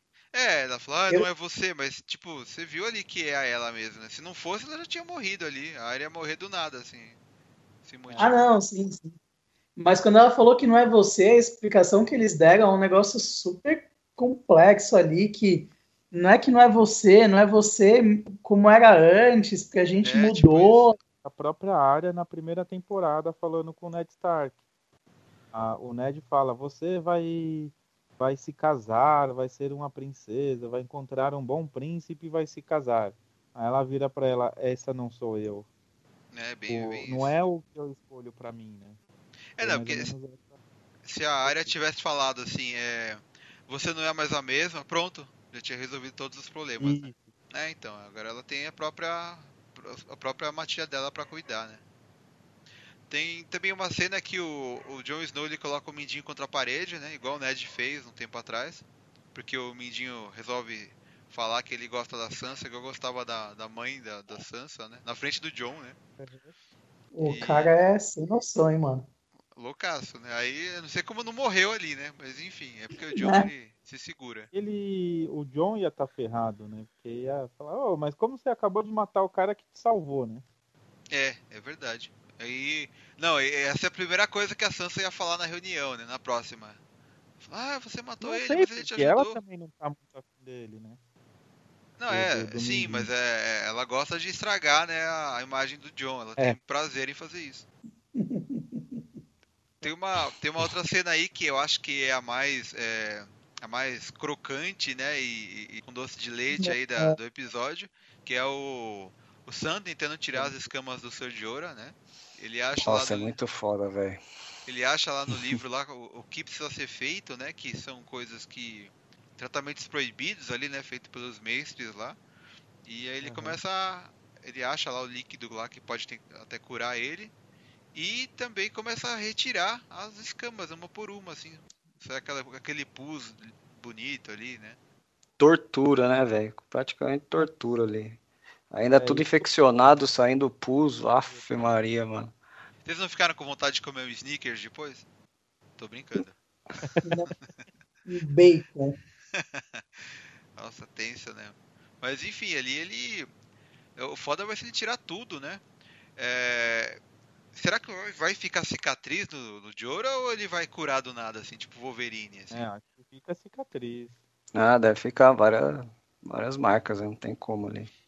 É, ela falou, ah, não é você, mas tipo, você viu ali que é ela mesmo, né? Se não fosse, ela já tinha morrido ali. A área ia morrer do nada, assim. ah, não, sim, sim. Mas quando ela falou que não é você, a explicação que eles deram é um negócio super complexo ali, que não é que não é você, não é você como era antes, porque a gente é, tipo mudou. Tipo a própria área na primeira temporada falando com o Ned Stark. Ah, o Ned fala: você vai vai se casar, vai ser uma princesa, vai encontrar um bom príncipe e vai se casar. Aí ela vira para ela: essa não sou eu. É, bem, o, bem não isso. é o que eu escolho para mim, né? É, não, porque se a área tivesse falado assim, é, você não é mais a mesma, pronto, já tinha resolvido todos os problemas, né? É, então, agora ela tem a própria a própria matilha dela para cuidar, né? Tem também uma cena que o, o Jon Snow ele coloca o Mindinho contra a parede, né? Igual o Ned fez um tempo atrás. Porque o Mindinho resolve falar que ele gosta da Sansa, igual gostava da, da mãe da, da Sansa, né? Na frente do Jon, né? O e... cara é sem noção, hein, mano. Loucaço, né? Aí eu não sei como não morreu ali, né? Mas enfim, é porque o John é. se segura. Ele. O John ia estar tá ferrado, né? Porque ia falar, oh, mas como você acabou de matar o cara que te salvou, né? É, é verdade. Aí. Não, essa é a primeira coisa que a Sansa ia falar na reunião, né? Na próxima. Ah, você matou Não ele, sei, mas ele te ajudou. ela também não tá muito afim dele, né? Não, é, do- do sim, mas é, ela gosta de estragar, né, a, a imagem do John. Ela É. tem prazer em fazer isso. Tem uma, tem uma outra cena aí que eu acho que é a mais, é, a mais crocante, né, e, e com doce de leite aí da- do episódio, que é o, o Sam tentando tirar as escamas do Sr. Jorah, né? Ele acha Nossa, lá é muito foda, velho. ele acha lá no livro lá o, o que precisa ser feito, né? Que são coisas que tratamentos proibidos ali, né? Feito pelos mestres lá. E aí ele Uhum. começa a, ele acha lá o líquido lá que pode ter- até curar ele e também começa a retirar as escamas uma por uma, assim. Sai aquela, aquele pus bonito ali, né? Tortura, né, velho? Praticamente tortura ali. Ainda É, tudo isso- infeccionado, saindo pus. Aff, Maria, mano. Vocês não ficaram com vontade de comer um Snickers depois? Tô brincando. Um bacon. Nossa, tensa, né? Mas enfim, ali ele. O foda vai ser ele tirar tudo, né? É, Será que vai ficar cicatriz no, no Jorah ou ele vai curar do nada, assim, tipo Wolverine? Assim? É, acho que fica cicatriz. Ah, deve ficar várias, várias marcas, né? não tem como ali.